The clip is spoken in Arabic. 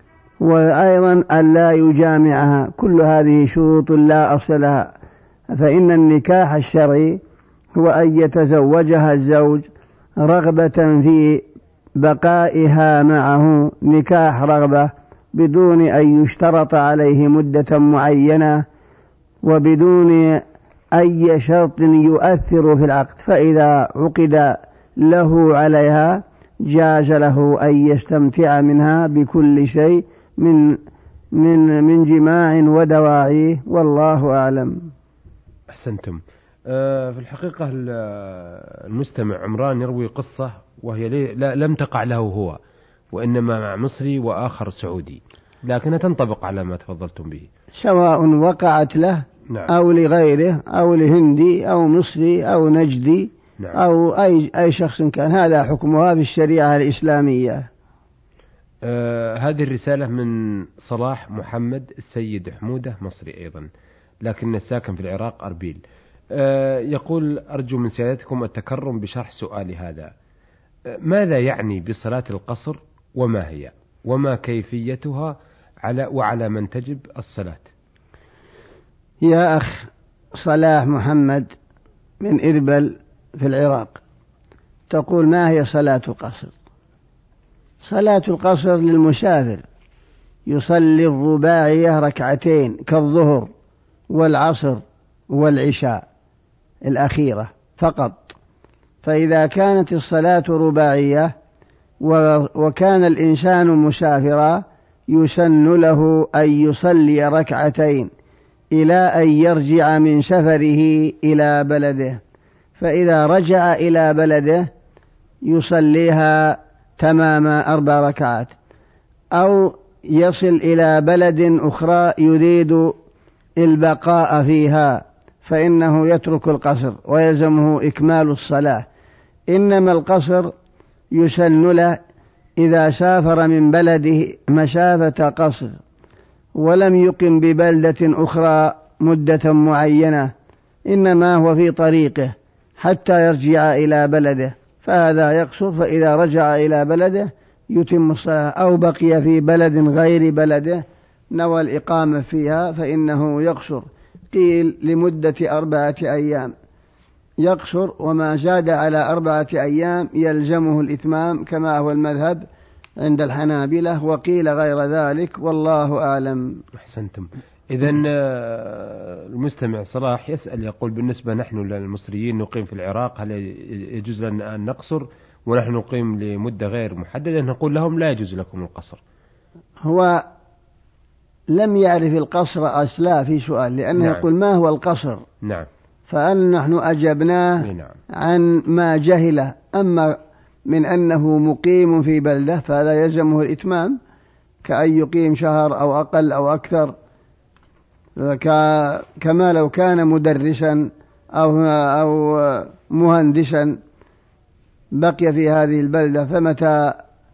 وأيضا ألا يجامعها. كل هذه شروط لا أصل لها. فإن النكاح الشرعي هو أن يتزوجها الزوج رغبة في بقائها معه. نكاح رغبة بدون أن يشترط عليه مدة معينة وبدون أي شرط يؤثر في العقد. فإذا عقد له عليها جاز له أن يستمتع منها بكل شيء من من من جماع ودواعيه والله أعلم أحسنتم آه، في الحقيقة المستمع عمران يروي قصة وهي لا لم تقع له هو وإنما مع مصري وآخر سعودي لكنها تنطبق على ما تفضلتم به سواء وقعت له نعم. أو لغيره أو لهندي أو مصري أو نجدي نعم. أو أي أي شخص كان هذا حكمها في الشريعة الإسلامية. آه هذه الرسالة من صلاح محمد السيد حمودة مصري أيضا لكن الساكن في العراق أربيل. آه يقول أرجو من سيادتكم التكرم بشرح سؤالي هذا. آه ماذا يعني بصلاة القصر وما هي؟ وما كيفيتها على وعلى من تجب الصلاة؟ يا أخ صلاح محمد من إربل في العراق تقول ما هي صلاة القصر صلاة القصر للمسافر. يصلي الرباعية ركعتين كالظهر والعصر والعشاء الأخيرة فقط. فإذا كانت الصلاة رباعية وكان الإنسان مسافرا يسن له أن يصلي ركعتين إلى أن يرجع من سفره إلى بلده. فإذا رجع إلى بلده يصليها تمام أربع ركعات. أو يصل إلى بلد أخرى يريد البقاء فيها فإنه يترك القصر ويلزمه إكمال الصلاة. إنما القصر يسن له إذا سافر من بلده مسافة قصر ولم يقم ببلدة أخرى مدة معينة إنما هو في طريقه حتى يرجع إلى بلده. فهذا يقصر فإذا رجع إلى بلده يتم الصلاة أو بقي في بلد غير بلده نوى الإقامة فيها فإنه يقصر. قيل لمدة أربعة أيام. يقصر وما زاد على أربعة أيام يلزمه الإتمام كما هو المذهب عند الحنابلة وقيل غير ذلك والله أعلم. أحسنتم. إذا آه، المستمع صلاح يسأل يقول بالنسبة نحن للمصريين نقيم في العراق هل يجوز لنا أن نقصر ونحن نقيم لمدة غير محددة؟ نقول لهم لا يجوز لكم القصر. هو لم يعرف القصر أصلا في سؤال لأنه نعم. يقول ما هو القصر؟ نعم. فأن نحن أجبناه نعم. عن ما جهله أما من أنه مقيم في بلدة فلا يلزمه الإتمام كأن يقيم شهر أو أقل أو أكثر. كما لو كان مدرسا أو أو مهندسا بقي في هذه البلدة فمتى